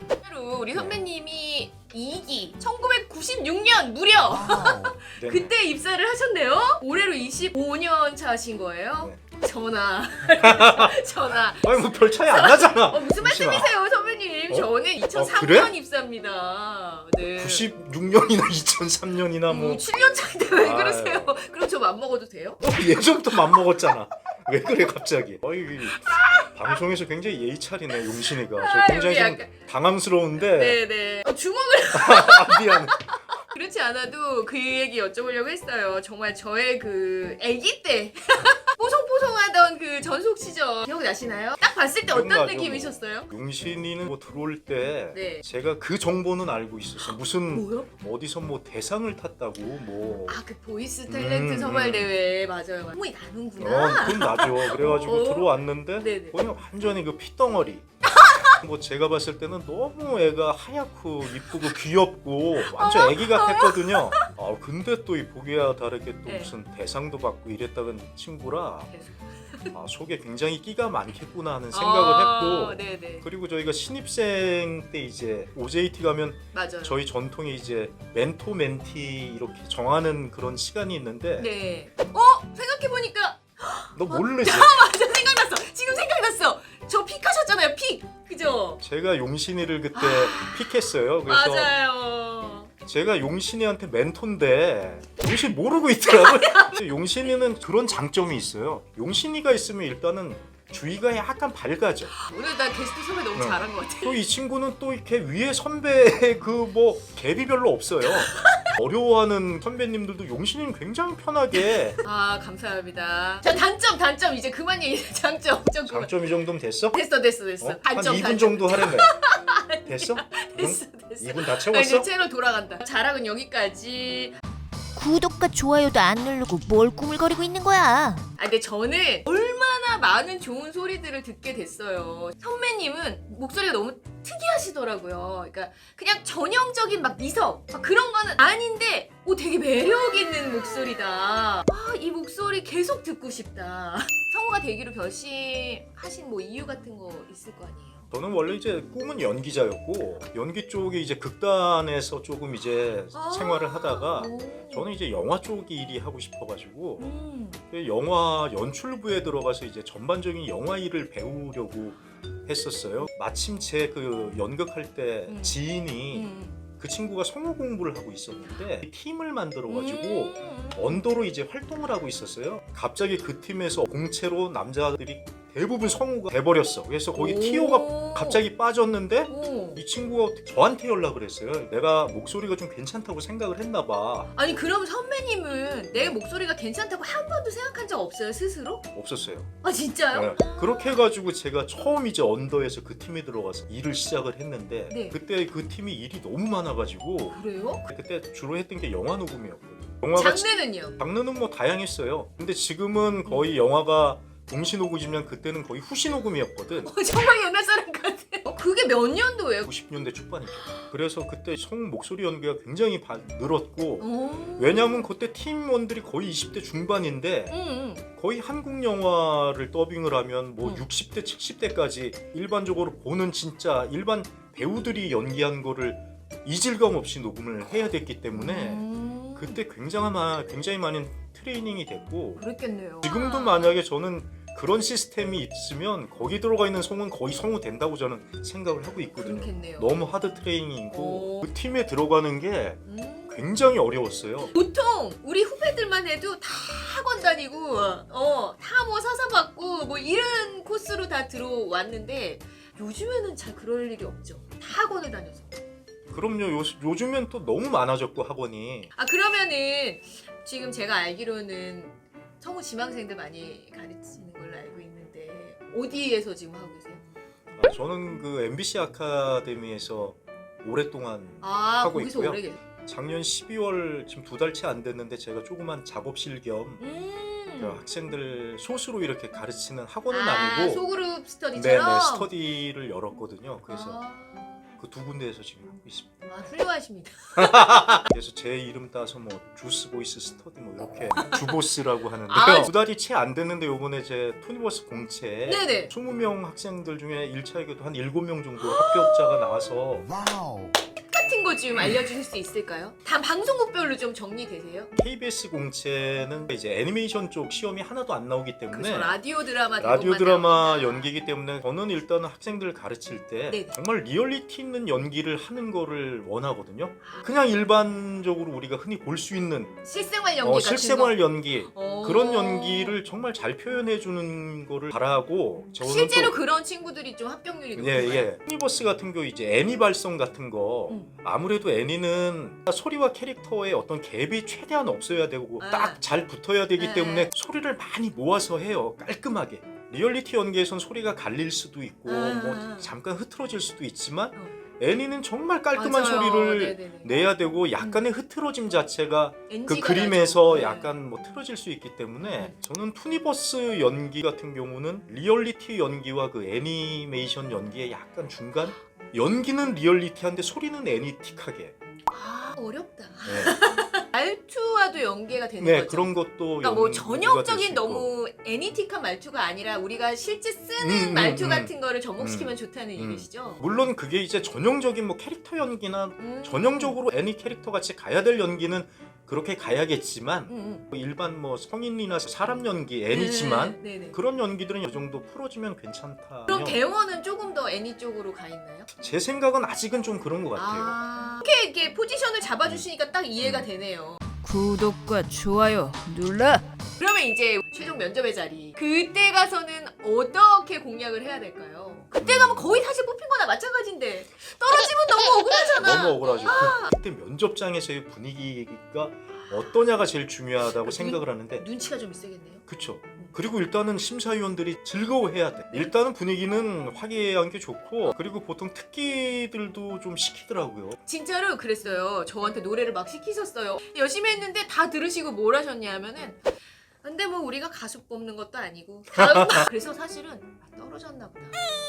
실제로 우리 선배님이 2기 1996년 무려 네. 그때 입사를 하셨네요. 올해로 25년 차신 거예요. 네. 전화. 전화. 아니 뭐 별 차이 안 나잖아 어, 무슨 잠시만. 말씀이세요, 선배님? 어? 저는 2003년 그래? 입사입니다. 네. 96년이나 2003년이나 뭐 7년 차인데 왜 아유. 그러세요? 그럼 저맘 먹어도 돼요? 너 예전부터 맘 먹었잖아. 왜 그래 갑자기? 어이 방송에서 굉장히 예의 차리네 용신이가. 아, 저 굉장히 여기 좀 약간- 당황스러운데. 네네. 어, 주먹을 아, 미안. 그렇지 않아도 그 얘기 여쭤보려고 했어요. 정말 저의 그 아기 때 뽀송뽀송하던 그 전속 시절 기억나시나요? 딱 봤을 때 어떤 기억나죠, 느낌이셨어요? 용신이는 뭐 들어올 때 네. 제가 그 정보는 알고 있었어. 무슨 뭐요? 어디서 뭐 대상을 탔다고 뭐. 아 그 보이스 탤런트 음, 서발 음. 대회 맞아요. 소문이 어, 나는구나. 그건 나죠. 그래가지고 어. 들어왔는데 네네. 완전히 그 피덩어리. 뭐 제가 봤을 때는 너무 애가 하얗고 이쁘고 귀엽고 완전 애기 같았거든요. 아 근데 또 이 보기와 다르게 또 네. 무슨 대상도 받고 이랬다는 친구라 아, 속에 굉장히 끼가 많겠구나 하는 생각을 어, 했고 네네. 그리고 저희가 신입생 때 이제 OJT 가면 맞아요. 저희 전통에 이제 멘토 멘티 이렇게 정하는 그런 시간이 있는데 네. 어 생각해 보니까 너 모르지? 맞아 생각났어. 지금 생각났어. 저 픽 하셨잖아요. 픽. 그죠? 제가 용신이를 그때 픽했어요. 그래서 맞아요. 제가 용신이한테 멘토인데 용신 모르고 있더라고요. 용신이는 그런 장점이 있어요. 용신이가 있으면 일단은 주위가 약간 밝아져. 오늘 나 게스트 섭외 너무 응. 잘한 것 같아. 또 이 친구는 또 이렇게 위에 선배 그뭐 갭이 별로 없어요. 어려워하는 선배님들도 용신이는 굉장히 편하게 아 감사합니다. 자 단점 단점 이제 그만 얘기 장점 좀 그만. 장점 이 정도면 됐어? 됐어 됐어 됐어. 어? 한 단점 2분 단점. 정도 하려면 됐어? 됐어 됐어. 2분 다 아, 이제 채웠어? 채널 돌아간다. 자랑은 여기까지. 구독과 좋아요도 안 누르고 뭘 꾸물거리고 있는 거야? 아 근데 저는 많은 좋은 소리들을 듣게 됐어요. 선배님은 목소리가 너무 특이하시더라고요. 그러니까 그냥 전형적인 막 미성 막 그런 거는 아닌데 오 되게 매력 있는 목소리다. 아 이 목소리 계속 듣고 싶다. 성우가 되기로 결심하신 뭐 이유 같은 거 있을 거 아니에요? 저는 원래 이제 꿈은 연기자였고 연기 쪽에 이제 극단에서 조금 이제 아. 생활을 하다가 오. 저는 이제 영화 쪽 일이 하고 싶어가지고 음. 영화 연출부에 들어가서 이제 전반적인 영화 일을 배우려고 했었어요. 마침 제 그 연극할 때 음. 지인이 음. 그 친구가 성우 공부를 하고 있었는데 팀을 만들어가지고 음. 언더로 이제 활동을 하고 있었어요. 갑자기 그 팀에서 공채로 남자들이 대부분 성우가 돼버렸어. 그래서 거기 오. 티오가 갑자기 빠졌는데 오. 이 친구가 저한테 연락을 했어요. 내가 목소리가 좀 괜찮다고 생각을 했나 봐. 아니 그럼 선배님은 내 목소리가 괜찮다고 한 번도 생각한 적 없어요 스스로? 없었어요. 아 진짜요? 네. 그렇게 해가지고 제가 처음 이제 언더에서 그 팀에 들어가서 일을 시작을 했는데 네. 그때 그 팀이 일이 너무 많아가지고 그래요? 그때 주로 했던 게 영화 녹음이었거든요. 영화가 장르는요? 장르는 뭐 다양했어요. 근데 지금은 거의 영화가 동시 녹음이면 그때는 거의 후시 녹음이었거든. 어, 정말 옛날 사람 같아. 어, 그게 몇 년도예요? 90년대 초반이죠. 그래서 그때 성 목소리 연기가 굉장히 바- 늘었고 오. 왜냐하면 그때 팀원들이 거의 20대 중반인데 응, 응. 거의 한국 영화를 더빙을 하면 뭐 음. 60대 70대까지 일반적으로 보는 진짜 일반 배우들이 연기한 거를 이질감 없이 녹음을 해야 됐기 때문에 음. 그때 굉장한 마- 굉장히 많은 트레이닝이 됐고 그랬겠네요. 지금도 만약에 저는 그런 시스템이 있으면 거기 들어가 있는 성은 거의 성우 된다고 저는 생각을 하고 있거든요. 그렇겠네요. 너무 하드 트레이닝이고 오. 그 팀에 들어가는 게 음. 굉장히 어려웠어요. 보통 우리 후배들만 해도 다 학원 다니고 어, 다뭐 사사 받고 뭐 이런 코스로 다 들어왔는데 요즘에는 잘 그럴 일이 없죠. 다 학원을 다녀서. 그럼요. 요, 요즘엔 또 너무 많아졌고 학원이 아 그러면은 지금 제가 알기로는 성우 지망생들 많이 가르치는 어디에서 지금 하고 계세요? 아, 저는 그 MBC 아카데미에서 오랫동안 아 하고 거기서 있고요. 오래 계세요. 작년 12월 지금 두 달째 안 됐는데 제가 조그만 작업실 겸 음. 그 학생들 소수로 이렇게 가르치는 학원은 아, 아, 니고 소그룹 스터디처럼. 스터디를 열었거든요. 그래서 아, 그 두 군데에서 지금 하고 있습니다. 아, 훌륭하십니다. 그래서 제 이름 따서 뭐 주스 보이스 스터디 뭐 이렇게 주보스라고 하는데요. 아. 두 달이 채 안 됐는데 요번에 제 투니버스 공채 네네. 20명 학생들 중에 1차 에게도 한 7명 정도 합격자가 나와서 같은 거 좀 알려주실 수 있을까요? 다 방송국별로 좀 정리되세요? KBS 공채는 이제 애니메이션 쪽 시험이 하나도 안 나오기 때문에 그래서 라디오 드라마 라디오 드라마. 연기이기 때문에 저는 일단 학생들 가르칠 때 네네. 정말 리얼리티 있는 연기를 하는 거를 원하거든요. 그냥 일반적으로 우리가 흔히 볼 수 있는 실생활 연기 어, 같은 실생활 연기 거. 어. 그런 연기를 정말 잘 표현해 주는 거를 바라고 저는 실제로 또 그런 친구들이 좀 합격률이 높은 예, 거예요? 예. 유니버스 같은 경우 이제 애니 발성 같은 거 음. 아무래도 애니는 소리와 캐릭터의 어떤 갭이 최대한 없어야 되고 아. 딱잘 붙어야 되기 네. 때문에 소리를 많이 모아서 해요. 깔끔하게. 리얼리티 연기에선 소리가 갈릴 수도 있고 아. 뭐 잠깐 흐트러질 수도 있지만 어. 애니는 정말 깔끔한 맞아요. 소리를 네네네. 내야 되고 약간의 흐트러짐 자체가 그 그림에서 나죠. 네. 약간 뭐 틀어질 수 있기 때문에 네. 저는 투니버스 연기 같은 경우는 리얼리티 연기와 그 애니메이션 연기의 약간 중간 연기는 리얼리티한데 소리는 애니틱하게 아 어렵다. 네, 말투와도 연계가 되는 네, 거죠. 그런 것도 그러니까 뭐 연구가 될수 전형적인 있고. 너무 애니틱한 말투가 아니라 우리가 실제 쓰는 음, 음, 말투 음. 같은 거를 접목시키면 음. 좋다는 음. 얘기시죠? 물론 그게 이제 전형적인 뭐 캐릭터 연기나 음. 전형적으로 애니 캐릭터 같이 가야 될 연기는 그렇게 가야겠지만 음, 음. 일반 뭐 성인이나 사람 연기 애니지만 네, 네, 네. 그런 연기들은 이 정도 풀어주면 괜찮다. 그럼 대원은 조금 더 애니 쪽으로 가 있나요? 제 생각은 아직은 좀 그런 것 같아요. 아, 이렇게 이렇게 포지션을 잡아주시니까 딱 이해가 음. 되네요. 구독과 좋아요 눌러. 그러면 이제 최종 면접의 자리 그때 가서는 어떻게 공략을 해야 될까요? 그때 가면 거의 사실 뽑힌 거나 마찬가지인데 떨어지면 너무 억울하잖아. 너무 억울하죠. 그때 면접장에서의 분위기가 어떠냐가 제일 중요하다고 그 생각을 하는데 눈치가 좀 있어야겠네요. 그쵸. 그리고 일단은 심사위원들이 즐거워해야 돼. 일단은 분위기는 화기애애한 게 좋고 그리고 보통 특기들도 좀 시키더라고요. 진짜로 그랬어요. 저한테 노래를 막 시키셨어요. 열심히 했는데 다 들으시고 뭘 하셨냐면은 근데 뭐 우리가 가수 뽑는 것도 아니고 다음 그래서 사실은 아, 떨어졌나 보다.